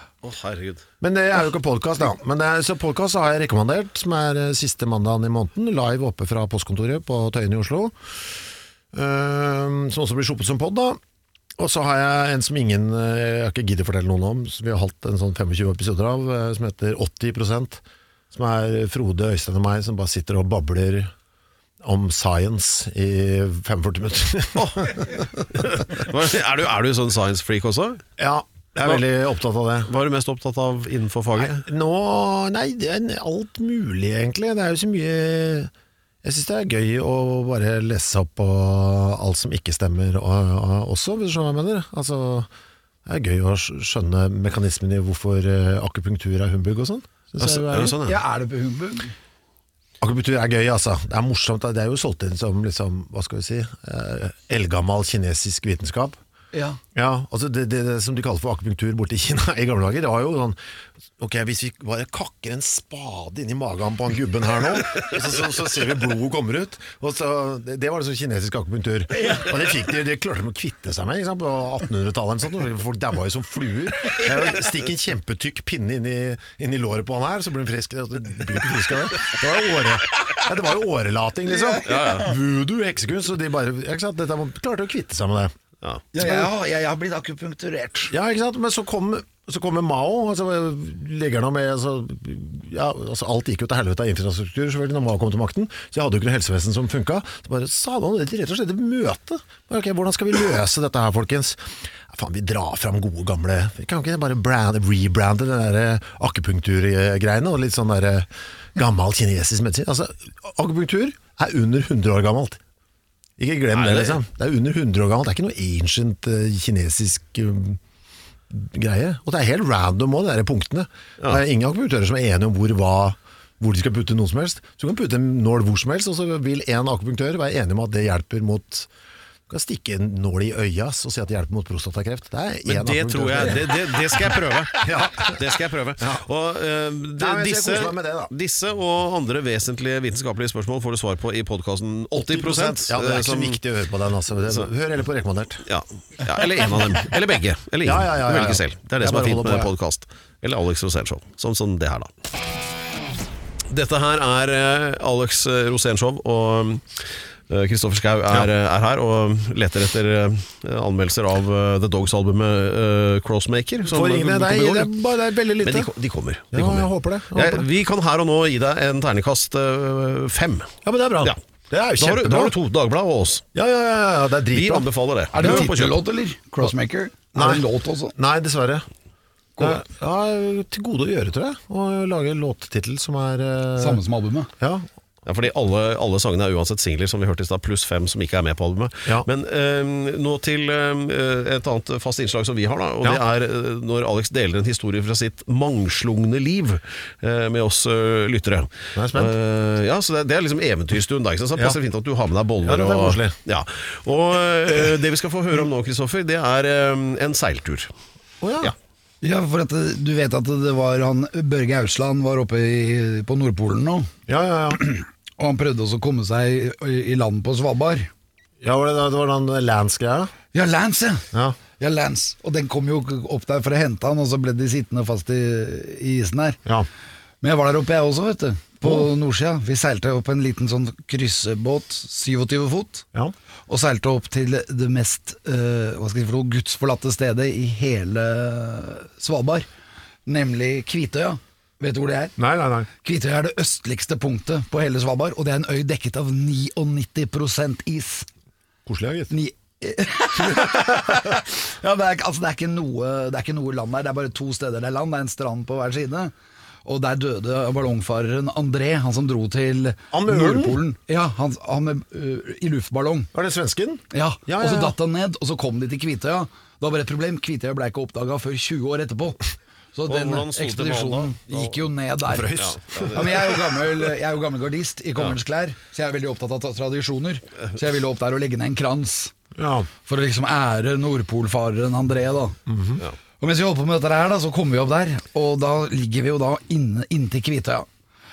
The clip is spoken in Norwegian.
Å, herregud. Men det er jo ikke podkast, da. Men det er, så podkast har jeg rekommandert, som er eh, siste mandagen i måneden. Live oppe fra postkontoret på Tøyen i Oslo. Ehm, som også blir sluppet som pod, da. Og så har jeg en som ingen eh, Jeg har ikke giddet fortelle noen om, som vi har hatt en sånn 25 episoder av, eh, som heter 80 Som er Frode, Øystein og meg som bare sitter og babler om science i 45 minutter. Hva- Er du, er du sånn science freak også? ja, jeg er veldig opptatt av det. Hva er du mest opptatt av innenfor faget? Nå, nei, det er alt mulig egentlig Det er jo så mye Jeg synes det er gøy å bare lese opp på alt som ikke stemmer og, og, Også, hvis du skjønner hva jeg mener Altså, det er gøy å skj- skjønne mekanismen i hvorfor eh, akupunktur er humbug og sånn Synes jeg jo er Altså, er gøy. det sånn, ja? Ja, er det på Humbug? Akupunktur er gøy, altså. Det er morsomt. Det er jo solgt inn som liksom, hva skal vi si, eh, eldgammel kinesisk vitenskap. Ja. Ja, altså det, det, det som de kaller for akupunktur borte i Kina i gamle dager, det var jo sånn Ok, hvis vi bare kakker en spade inni magen på han gubben her nå, og så, så, så ser vi blodet kommer ut. Og så, det, det var liksom kinesisk akupunktur. Og det, fikk de, det klarte de å kvitte seg med ikke sant, på 1800-tallet. eller sånt, og Folk daua jo som fluer. Eh, Stikk en kjempetykk pinne inn i, inn i låret på han her, så blir han frisk. Det, det, blir ikke frisk av det. Det, var jo åre, ja, det var jo årelating, liksom. Voodoo, heksekunst. Og de bare ikke sant, dette, klarte å kvitte seg med det. Ja. Ja, jeg, har, jeg, jeg har blitt akupunkturert. Ja, ikke sant? Men så kom, så kommer Mao, og så legger han med så, ja, altså Alt gikk jo til helvete av infrastruktur selvfølgelig når Mao kom til makten. Så jeg hadde jo ikke noe helsevesen som funka. Så bare sa han det til rett og slett et møte. Bare, Ok, Hvordan skal vi løse dette her, folkens? Ja, faen, vi drar fram gode, gamle Vi kan ikke bare brand, rebrande den der eh, akupunkturgreiene og litt sånn der gammel kinesisk medisin. Altså, akupunktur er under 100 år gammelt. Ikke glem Er det, det? liksom. Det er under 100 år gammelt. Det er ikke noe ancient eh, kinesisk um, greie. Og det er helt random òg, de der punktene. Det er ingen akupunktører som er enige om hvor, hva, hvor de skal putte noe som helst. Så du kan putte en nål hvor som helst, og så vil en akupunktør være enig om at det hjelper mot Du kan stikke en nål i øya og si at det hjelper mot prostatakreft. Det er Men én det tror jeg Det, det, det skal jeg prøve. Ja. Det skal jeg prøve. Og eh, det- Nei, men jeg skal disse, kose meg med det, da. disse og andre vesentlige vitenskapelige spørsmål får du svar på i podkasten 80 Ja, det er ikke så eh, som- viktig å høre på den, altså. Hør heller på rekommandert. Ja. ja, eller en av dem. Eller begge. Eller ingen. Ja, ja, ja, ja, Du ja. velger selv. Det er det Jeg som er bare fint holder på, med ja. podkast. Eller Alex Rosénshow. Sånn som det her, da. Dette her er eh, Alex eh, Rosénshow, og eh, Kristoffer Schau er, eh, er her og leter etter eh, anmeldelser av eh, The Dogs-albumet eh, Crossmaker. som Får ingen kom av i deg, går. det er bare det er veldig Men lite. de, ko- de kommer. De Ja, kommer. jeg håper det, jeg Jeg- håper det. vi kan her og nå gi deg en terningkast eh, fem. Ja, men det er bra. Ja. Det er jo Da har, du, da kjempebra. har du to Dagbladet og oss. Ja, ja, ja, ja, det er Vi dritbra. anbefaler det. Er det en Du får kjøpe. tittellåt, eller? Crossmaker? Er det en låt også? Nei, dessverre. Det er, ja, til gode å gjøre, tror jeg. Å lage låttittel som er eh, Samme som albumet. Ja. Ja, fordi alle, alle sangene er uansett singler, som vi hørte i stad, pluss fem som ikke er med på albumet. Ja. Men eh, nå til eh, et annet fast innslag som vi har, da. Og Ja. det er eh, når Alex deler en historie fra sitt mangslungne liv eh, med oss eh, lyttere. Nå er jeg spent. Eh, ja, så det, det er liksom eventyrstund, da. Ikke sant? Så det Ja. passer fint at du har med deg boller. Ja, det er og, koselig. ja. og eh, det vi skal få høre om nå, Kristoffer, det er eh, en seiltur. Å ja. Ja. Ja, for at eh, du vet at det var han Børge Ausland var oppe i, på Nordpolen nå, Ja, ja, ja. og han prøvde også å komme seg i, i land på Svalbard. ja var det, det var den Lance-greia? Ja, Lance, ja. Ja. Ja, Lance. Og den kom jo opp der for å hente han, og så ble de sittende fast i, i isen her. ja. Men jeg var der oppe jeg også, vet du. På nordsida. Vi seilte opp en liten sånn kryssebåt, 27 fot. Ja. Og seilte opp til det mest eh, hva skal jeg si for noe, gudsforlatte stedet i hele Svalbard, nemlig Kvitøya. Vet du hvor det er? Nei, nei, nei. Kvitøy er det østligste punktet på hele Svalbard, og det er en øy dekket av 99 is. Koselig, ja, gitt. Ni ja, det, er, ikke- altså, det, er ikke noe, det er ikke noe land der, det er bare to steder det er land. Det er en strand på hver side. Og der døde ballongfareren André, han som dro til Han med ølen? Nordpolen. Ja, han, han med, ø, I luftballong. Er det svensken? Ja. Ja, ja, Og så ja. datt han ned, og så kom de til Kvitøya. Det var bare et problem, Kvitøya ble ikke oppdaga før 20 år etterpå. Så den hvordan sto det med ekspedisjonen han gikk jo ned der. Ja, ja, men jeg er jo gammel, jeg er jo gammel gardist i kongens klær, så jeg er veldig opptatt av ta- tradisjoner. Så jeg ville opp der og legge ned en krans, Ja. for å liksom ære nordpolfareren André, da. Og mens vi holder på med dette her, da, så kommer vi opp der, og da ligger vi jo da inne inntil Kvitøya.